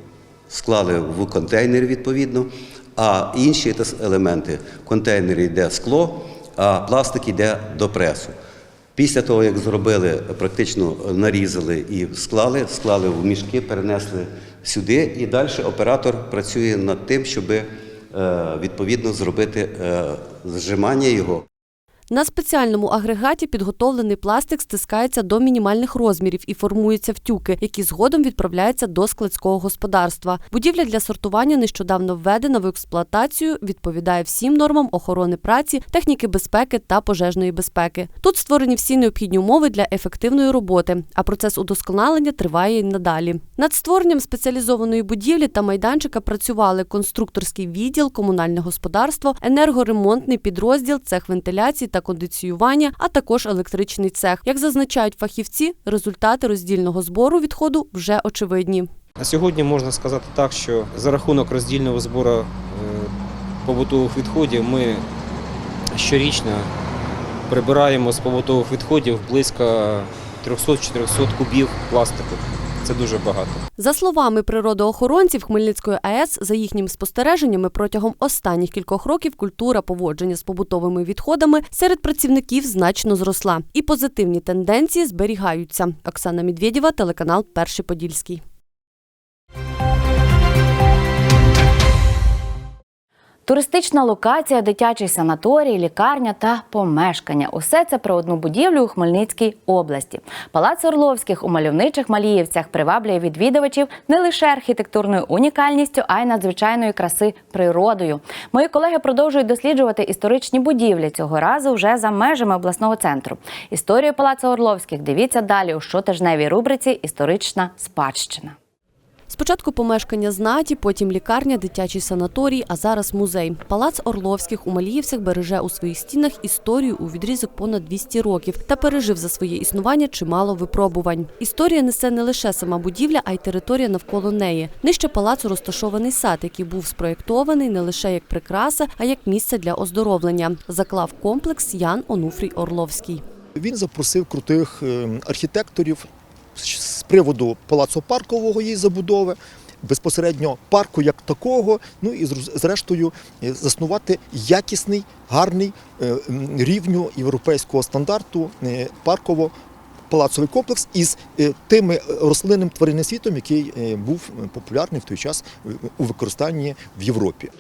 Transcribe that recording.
склали в контейнери відповідно, а інші елементи в контейнері йде скло, а пластик йде до пресу. Після того, як зробили, практично нарізали і склали, склали в мішки, перенесли сюди, і далі оператор працює над тим, щоб е, відповідно зробити е, зжимання його. На спеціальному агрегаті підготовлений пластик стискається до мінімальних розмірів і формуються втюки, які згодом відправляються до складського господарства. Будівля для сортування нещодавно введена в експлуатацію, відповідає всім нормам охорони праці, техніки безпеки та пожежної безпеки. Тут створені всі необхідні умови для ефективної роботи, а процес удосконалення триває й надалі. Над створенням спеціалізованої будівлі та майданчика працювали конструкторський відділ, комунальне господарство, енергоремонтний підрозділ, цех вентиляції та кондиціювання, а також електричний цех. Як зазначають фахівці, результати роздільного збору відходу вже очевидні. На сьогодні можна сказати так, що за рахунок роздільного збору е, побутових відходів ми щорічно прибираємо з побутових відходів близько 300-400 кубів пластику. Це дуже багато. За словами природоохоронців Хмельницької АЕС, за їхніми спостереженнями, протягом останніх кількох років культура поводження з побутовими відходами серед працівників значно зросла, і позитивні тенденції зберігаються. Оксана Медведєва, телеканал Перший Подільський. Туристична локація, дитячий санаторій, лікарня та помешкання усе це про одну будівлю у Хмельницькій області. Палац Орловських у мальовничих Маліївцях приваблює відвідувачів не лише архітектурною унікальністю, а й надзвичайної краси природою. Мої колеги продовжують досліджувати історичні будівлі цього разу вже за межами обласного центру. Історію палацу Орловських дивіться далі у щотижневій рубриці Історична спадщина. Спочатку помешкання знаті, потім лікарня, дитячий санаторій, а зараз музей. Палац Орловських у Маліївцях береже у своїх стінах історію у відрізок понад 200 років та пережив за своє існування чимало випробувань. Історія несе не лише сама будівля, а й територія навколо неї. Нижче палацу розташований сад, який був спроєктований не лише як прикраса, а як місце для оздоровлення. Заклав комплекс Ян Онуфрій Орловський. Він запросив крутих е, архітекторів з приводу палацу паркового її забудови, безпосередньо парку як такого. Ну і зрештою е, заснувати якісний, гарний е, рівню європейського стандарту е, парково. Палацовий комплекс із тими рослинним тваринним світом, який був популярний в той час у використанні в Європі.